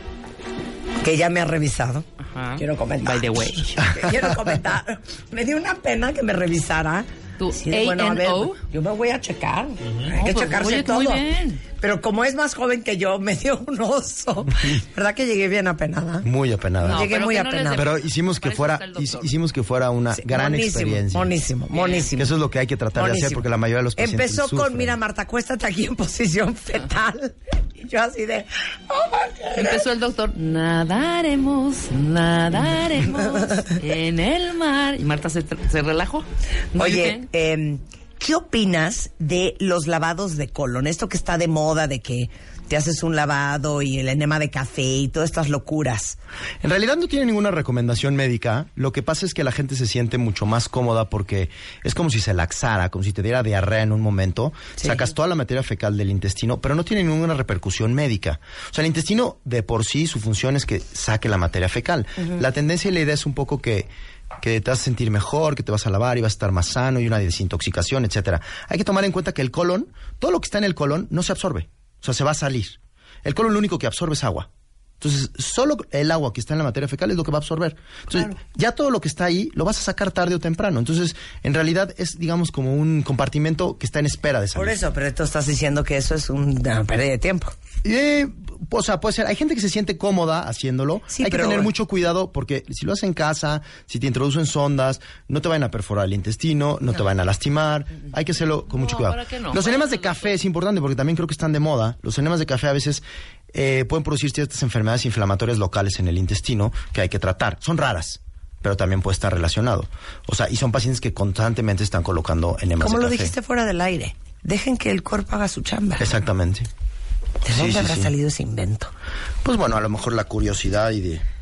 que ya me ha revisado, Ajá. quiero comentar. By the way. Que quiero comentar. Me dio una pena que me revisara. Tu de, a ver, A&O. yo me voy a checar. Hay No, que pues, checarse oye, todo. muy bien. Pero como es más joven que yo, me dio un oso. ¿Verdad que llegué bien apenada? Muy apenada. No, Llegué pero muy que no les apenada. dé- Pero hicimos que Para eso fuera, está el hic- doctor. hicimos que fuera una Sí, gran monísimo, experiencia. Monísimo, monísimo. Que eso es lo que hay que tratar de hacer Monísimo. porque la mayoría de los pacientes Empezó sufren. con, mira, Marta, acuéstate aquí en posición fetal. Y yo así de, oh, my God. Empezó el doctor, nadaremos, nadaremos en el mar. Y Marta se, tr- se relajó. Muy Oye, bien. em, ¿qué opinas de los lavados de colon? Esto que está de moda, de que te haces un lavado y el enema de café y todas estas locuras. En realidad no tiene ninguna recomendación médica. Lo que pasa es que la gente se siente mucho más cómoda porque es como si se laxara, como si te diera diarrea en un momento. Sacas toda la materia fecal del intestino, pero no tiene ninguna repercusión médica. O sea, el intestino de por sí su función es que saque la materia fecal. La tendencia y la idea es un poco que que te vas a sentir mejor, que te vas a lavar y vas a estar más sano y una desintoxicación, etcétera. Hay que tomar en cuenta que el colon, todo lo que está en el colon no se absorbe, o sea, se va a salir. El colon lo único que absorbe es agua. Entonces, solo el agua que está en la materia fecal es lo que va a absorber. Entonces, ya todo lo que está ahí lo vas a sacar tarde o temprano. Entonces, en realidad es, digamos, como un compartimento que está en espera de salir. Por eso, pero tú estás diciendo que eso es una pérdida de tiempo. Eh, o sea, puede ser. Hay gente que se siente cómoda haciéndolo. Sí, Hay pero- que tener mucho cuidado porque si lo haces en casa, si te introducen sondas, no te van a perforar el intestino, no, te van a lastimar. Hay que hacerlo con mucho No, cuidado. ¿para qué no? Los Para enemas eso de café es importante porque también creo que están de moda. Los enemas de café a veces eh, pueden producir ciertas enfermedades inflamatorias locales en el intestino que hay que tratar. Son raras. Pero también puede estar relacionado. O sea, y son pacientes que constantemente están colocando enemas Como de lo café. dijiste fuera del aire. Dejen que el cuerpo haga su chamba. Exactamente. ¿De Sí, dónde sí, habrá sí. salido ese invento? Pues bueno, a lo mejor la curiosidad y de...